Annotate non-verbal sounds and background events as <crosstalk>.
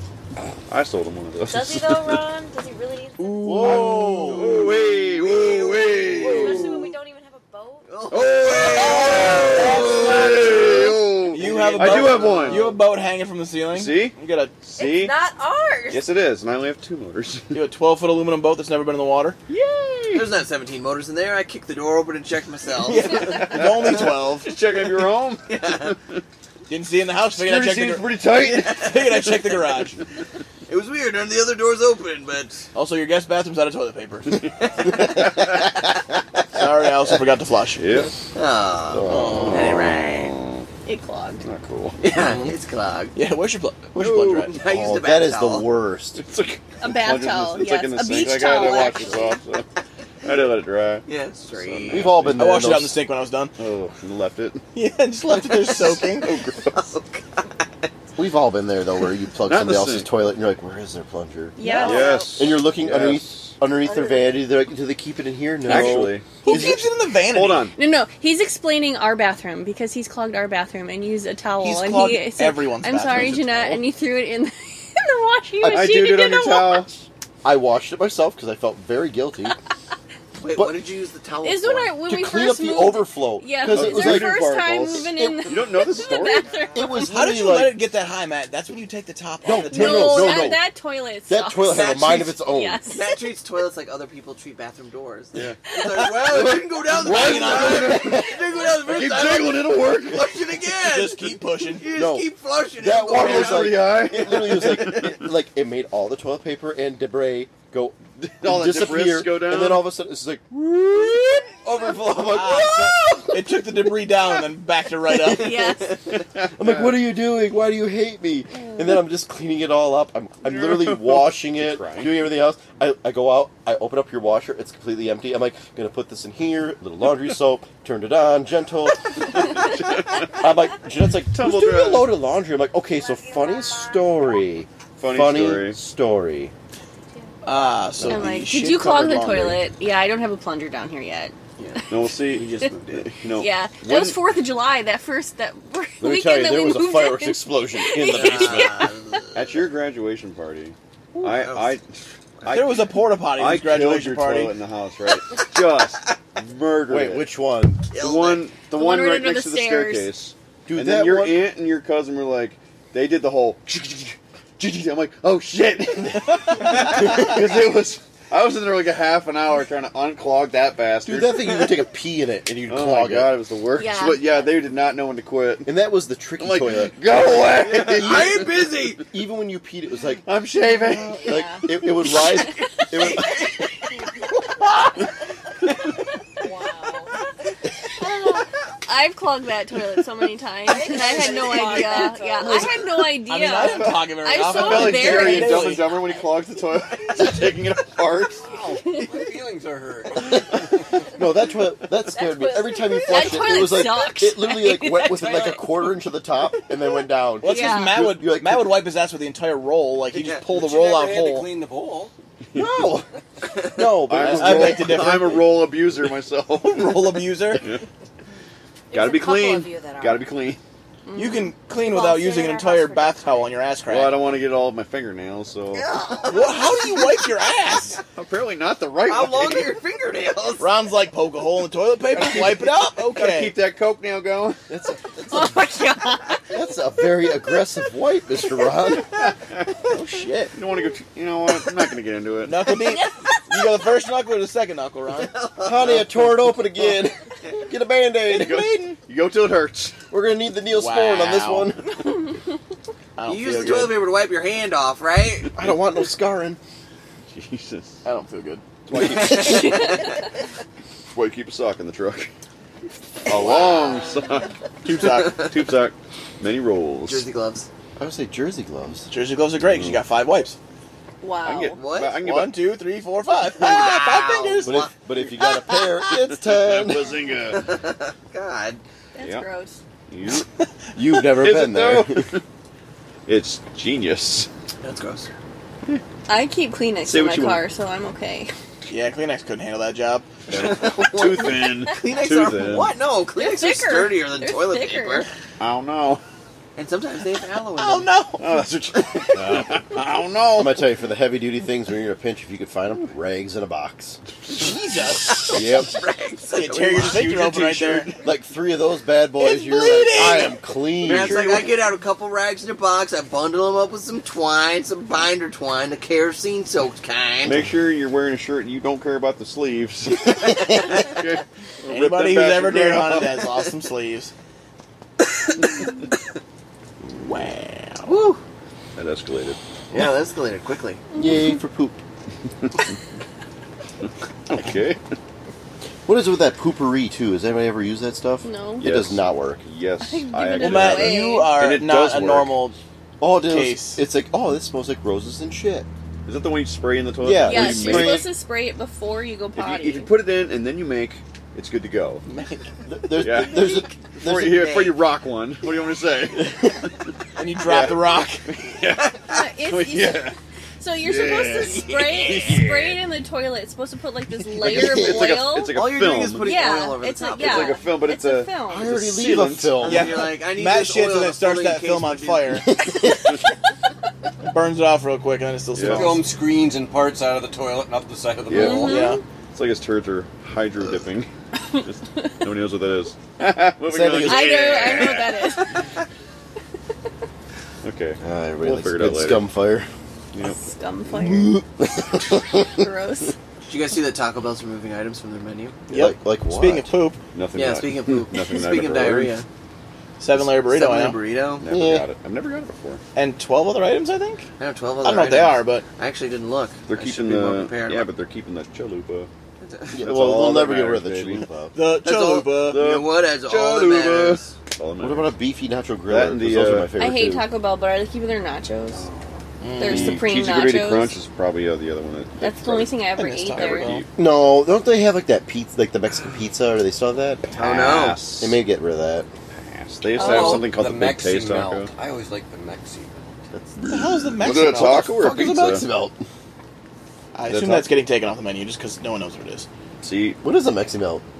I sold him one of <laughs> those. Does he though, Ron? Does he really need? Whoa. Whoa, hey, whoa, hey. Especially when we don't even have a boat. Oh. Oh, hey. You have a boat. I do have one. You have a boat hanging from the ceiling. See? You got a See? It's not ours. Yes, it is, and I only have two motors. <laughs> you have a 12 foot aluminum boat that's never been in the water. There's not 17 motors in there. I kicked the door open and checked <laughs> myself. It's only 12. Just checking if you're home. Didn't see it in the house. Figured I Security checked seems the, pretty tight. <laughs> gar- figured I checked the garage. It was weird. None of the other doors open, but Also, your guest bathroom's out of toilet paper. <laughs> Sorry, I also forgot to flush. yeah. <laughs> oh, anyway. It clogged. Not cool. Yeah, it's clogged. Yeah, where's your plug? Where's your plug <laughs> I used Oh, a bath that is towel. the worst. It's like A plunges in bath the- towel. It's Yes. like in the a sink. like, beach I had towel. to wash actually. this off. So. I had to let it dry. Yeah, straight. We've all been I there. washed it those- out in the sink when I was done. <laughs> Oh, and left it. Yeah, and just left it there soaking. We've all been there though, where you plug Not the somebody else's sink. toilet and you're like, "Where is their plunger?" Yeah. Yes. And you're looking Yes. underneath underneath their vanity. They're like, "Do they keep it in here?" No. Actually, Who keeps it in the vanity? hold on. No, no, he's explaining our bathroom because he's clogged our bathroom and used a towel. He's and clogged he everyone's I'm sorry, bathrooms with Jeanette, towel. and he threw it in the, <laughs> in the washing machine I to did do it on your the towel. wash. I washed it myself because I felt very <laughs> guilty <laughs> Wait, But- what did you use the towel Is for? when I when to we clean up first the moved. overflow. Yeah, because it it's was our like first barnacles. time moving It- in You don't know this the story? bathroom. it was How did literally you like let it get that high, Matt? That's when you take the top off. No, of the no, towel. no, no, Oh, that, no. that toilet. that sucks. toilet had a That's mind of just- its own. Yes. Matt treats toilets like other people treat bathroom doors. Yeah. He's like, well, it didn't go down the Why first not? time. It didn't go down the first Keep time. jiggling, it'll <laughs> work. Flush it again. Just keep pushing. you just No. keep flushing it. That It'll go water down. was like- Pretty high. It literally was like, it, like it made all the toilet paper and debris go <laughs> All that debris disappear, go down? and then all of a sudden it's just like overflow. I'm like, Ah, Ah, <laughs> It took the debris down and then backed it <laughs> right up. Yes. I'm like, what are you doing? Why do you hate me? And then I'm just cleaning it all up. I'm, I'm <laughs> literally washing it, crying. doing everything else. I, I go out, I open up your washer, it's completely empty. I'm like, gonna put this in here, little <laughs> laundry soap, turned it on, gentle. I'm like, Jeanette's like, who's Tumble doing a dry. load of laundry? I'm like, okay, so funny story. Funny story. story. Ah, so I'm the like, did shit you clog covered the laundry. toilet? Yeah, I don't have a plunger down here yet. No, we'll see. He just moved it. You know, yeah, that when- was Fourth of July. That first that <laughs> Let me weekend tell you, that there we was a moved fireworks in. <laughs> explosion in the basement. Ah, at your graduation party, that I I was- I, There was a porta potty at I his killed your graduation toilet party. in the house, right? <laughs> Just murdered. Wait, it. which one? the killed one it. the, The one one right right under next the to the stairs. staircase. Dude, and that then your one- aunt and your cousin were like, they did the whole. <laughs> I'm like, oh <laughs> shit, because it was. I was in there like a half an hour trying to unclog that bastard. Dude, that thing you could take a pee in it and you'd oh my clog god, it. it was the worst. Yeah. But yeah, they did not know when to quit. And that was the tricky I'm like, toilet. go <laughs> away. I am busy. even when you peed, it was like I'm <laughs> shaving. like it, it would rise. It <laughs> Wow. would, <laughs> I've clogged that toilet so many times, and I had no Clogged idea. that Yeah, toilet. I had no idea. I mean, I don't clog it very I often. saw I felt like there Jerry in it is. Dumb and Dumber when he clogs the <laughs> toilet, taking it apart. My <laughs> feelings are hurt. no, that toilet that scared me. toilet- Every time you That flushed it, toilet it was like sucks. it literally like <laughs> went within like a toilet- quarter inch of the top and then went down. Well, that's because Yeah. Matt would You- you like- Matt would wipe his ass with the entire roll. Like he Yeah, just pulled the But you roll never out had to whole. clean the bowl. No, <laughs> no, but I'm, I, a roll, beg to differ. I'm a roll abuser myself. <laughs> Roll abuser. Gotta a be couple clean. of you that are. Gotta be clean. You can clean Well, without it's using in an our entire house for bath dinner. towel on your ass crack. Well, I don't want to get all of my fingernails, so What- how do you wipe your ass? <laughs> apparently not the right How way. long are your fingernails? Ron's like poke a hole in the toilet paper, wipe it <laughs> up. Gotta Okay. keep that coke nail going. that's a, Oh my god! that's a very aggressive wipe, Mister <laughs> Ron. Oh shit. You don't want to go. Too, you know what? I'm not gonna get into it. Knuckle deep. <laughs> You go the first knuckle or the second knuckle, Ron? Honey, I tore it open again. Get a band aid. Go- You go till it hurts. We're gonna need the Neil Sporn on this Wow. one. You I don't use feel the toilet good. paper to wipe your hand off, right? <laughs> I don't want no scarring. Jesus. I don't feel good. That's why you keep a sock in the truck. A long sock. Tube sock. Tube sock. Many rolls. Jersey gloves. I would say jersey gloves. Jersey gloves are great because you got five wipes. I can Wow. get, What? I can get One, two, three, four, five. Ah, five fingers. But if, but if you got a pair, it's about- <laughs> <laughs> ten. Bazinga. God. That's Yeah. gross. You- You've never Is been it there. though? <laughs> it's genius. That's gross. I keep Kleenex Say in what my you want. car, so I'm okay. Yeah, Kleenex couldn't handle that job. Too thin. Kleenex Too are thin. what? No, Kleenex are thicker. sturdier than They're toilet thicker. paper, I don't know. <laughs> and sometimes they have aloe in <laughs> Oh them. no. Oh, that's what you- I don't know. I'm gonna tell you for the heavy duty things when you're in a pinch, if you could find them, rags in a box. Jesus. Yep, Rags. You tear your finger open right there. like three of those bad boys. It's you're bleeding! like, I am clean. Man's like, I get out a couple rags in a box, I bundle them up with some twine, some binder twine, the kerosene soaked kind. Make sure you're wearing a shirt and you don't care about the sleeves. <laughs> Okay. Rip that Anybody who's bastard ever right dare off. hunted has lost some sleeves. wow. Woo! That escalated. Yeah, that escalated quickly. Yay for poop. Okay. What is it with that poopery too? Has anybody ever used that stuff? No. It Yes. does not work. Yes, I've I given actually it Well, have Matt, away. it. you And are it does not a work. normal. <laughs> Oh, dude, Case. it's like, oh, this smes like roses and shit. Is that the one you spray in the toilet? Yeah, Or you Yes, you you're spray make? supposed to spray it before you go If potty. you, if you put it in and then you make, it's good to go. There's, Yeah. <laughs> there's a, Before there's a- you, before you rock one, what do you want to say? And you drop Yeah. the rock. Uh, <laughs> it's- yeah. So you're Yeah. supposed to spray spray it in the toilet. It's supposed to put like this layer of It's <laughs> like oil. a, it's like a All you're film. doing is putting yeah, oil over it's the top. a, yeah, like a film, but it's a- <laughs> <laughs> film. I already It's a leave a sealant. film. Yeah. <laughs> Yeah. You're like, I need Matt this shits oil and to it starts fully that encase film my on puke. <laughs> fire. Burns it off real quick and then it still Yeah. smells. Film screens and parts out of the toilet and up the side of the Yeah. Mm-hmm. bowl. Yeah. It's like his turds are hydro dipping. <laughs> Just, nobody knows what that is. Moving that on. thing is- I know, I know what that is. Okay. Uh, I We'll really figure it good out later. scumfire. Yep. Scum <laughs> fire. Gross. Did you guys see that Taco Bell's removing items from their menu? Yep. Like, like what? Speaking of poop, Nothing. yeah, that- speaking of poop. <laughs> Nothing that <laughs> speaking of I've ever diarrhea. heard. seven layer burrito. I Seven-layer know. burrito. Never Yeah. got it. I've never got it before. and twelve other items, I think. I have twelve. Other I don't know what they are, items. but I actually didn't look. They're I should keeping be more the prepared. yeah, but they're keeping the chalupa. Yeah, That's well, all we'll that never get rid matters, of the baby. chalupa. the That's all- chalupa. you know what? That's all that Chalupa. matters. All that What matters. about a beefy nacho grill? That and the, those uh, are my favorite I hate too. Taco Bell, but I like even their nachos. Their The supreme Mm. Cheesy Gritty nachos. Crunch is probably uh, the other one. That, That's the only thing I ever I miss ate Taco there. Bell. No, don't they have like that pizza, like the Mexican pizza? Or they still have that? Oh, no. Pass. They may get rid of that. Pass. They used to Oh, have something called the, Big Mexi Taste Taco. Oh, melt. I always like the Mexi melt. What the hell is the Was Mexican? it a melt? taco or a Fuck is a Mexi pizza? melt? I The assume taco? that's getting taken off the menu just because no one knows what it is. See, What is a Mexi melt?